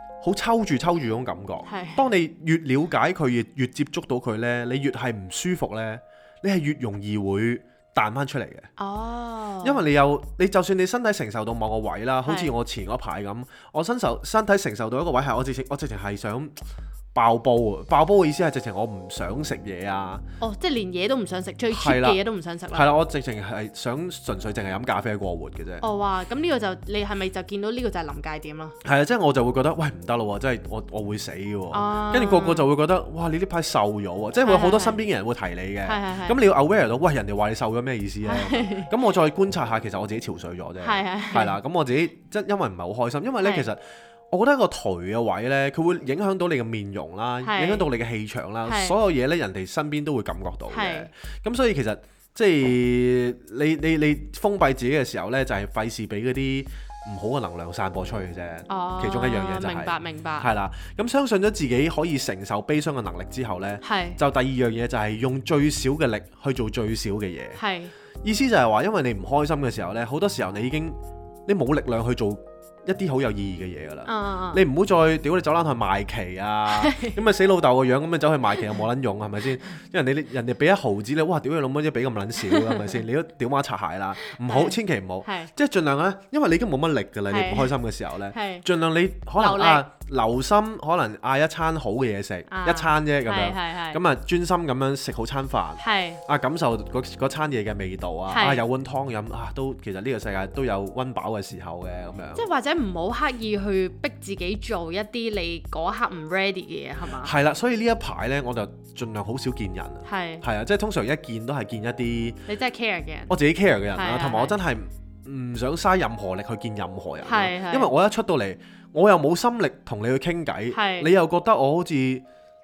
好抽住抽住嗰種感覺。係當你越了解佢，越越接觸到佢呢，你越係唔舒服呢，你係越容易會彈翻出嚟嘅。哦，因為你有你就算你身體承受到某個位啦，好似係我前嗰排咁，我身受身體承受到一個位係我直情我直情係想爆煲啊！爆煲嘅意思係直情我唔想食嘢啊，哦，即係連嘢都唔想食，最 cheap 係啦嘅嘢都唔想食係啦。啦，我直情係想純粹淨係飲咖啡過活嘅啫。哦，哇！咁呢個就你係咪就見到呢個就係臨界點啦？係啊，即係我就會覺得喂唔得咯喎，即係我我會死嘅啊喎，跟住個個就會覺得哇你呢排瘦咗喎，即係會好多身邊嘅人會提你嘅係係係，咁你要 aware 到喂人哋話你瘦咗咩意思咧？啊咁我再觀察下，其實我自己憔悴咗啫，係係係係啦，咁我自己即係因為唔係好開心，因為咧係其實。我覺得一個頹嘅位咧，佢會影響到你嘅面容啦，係影響到你嘅氣場啦，係所有嘢咧人哋身邊都會感覺到係嘅。咁所以其實即係你你你封閉自己嘅時候咧，就係費事俾嗰啲唔好嘅能量散播出去嘅啫。哦，其中一樣嘢就係明白明白，係啦，咁相信咗自己可以承受悲傷嘅能力之後呢，係就第二樣嘢就係用最少嘅力去做最少嘅嘢。係意思就係話，因為你唔開心嘅時候呢，好多時候你已經你冇力量去做一啲好有意義嘅嘢㗎啦。啊你唔好再屌你走撚去賣旗 啊！咁咪死老豆個樣咁樣走去賣旗又冇撚用係咪先？因為你你人哋俾一毫子你，哇！屌你老母啫，俾咁撚少係咪先？你都屌媽擦鞋啦，唔好係千祈唔好，係即係盡量咧，因為你已經冇乜力㗎啦，你唔係開心嘅時候呢。係盡量你可留能力啊留心，可能嗌一餐好嘅嘢食，啊一餐啫咁係樣，係係咁啊專心咁樣食好餐飯，係啊感受嗰嗰餐嘢嘅味道啊，係啊有碗湯飲啊，都其實呢個世界都有温飽嘅時候嘅咁即樣。係或者唔好刻意去逼自己做一啲你嗰刻唔 ready 嘅嘢，係嘛？係啦，所以呢一排呢，我就盡量好少見人啊。係，係啊，即係通常一見都係見一啲你真係 care 嘅人。我自己 care 嘅人係啦係，同埋我真係唔想嘥任何力去見任何人係啦，係因為我一出到嚟，我又冇心力同你去傾係偈，你又覺得我好似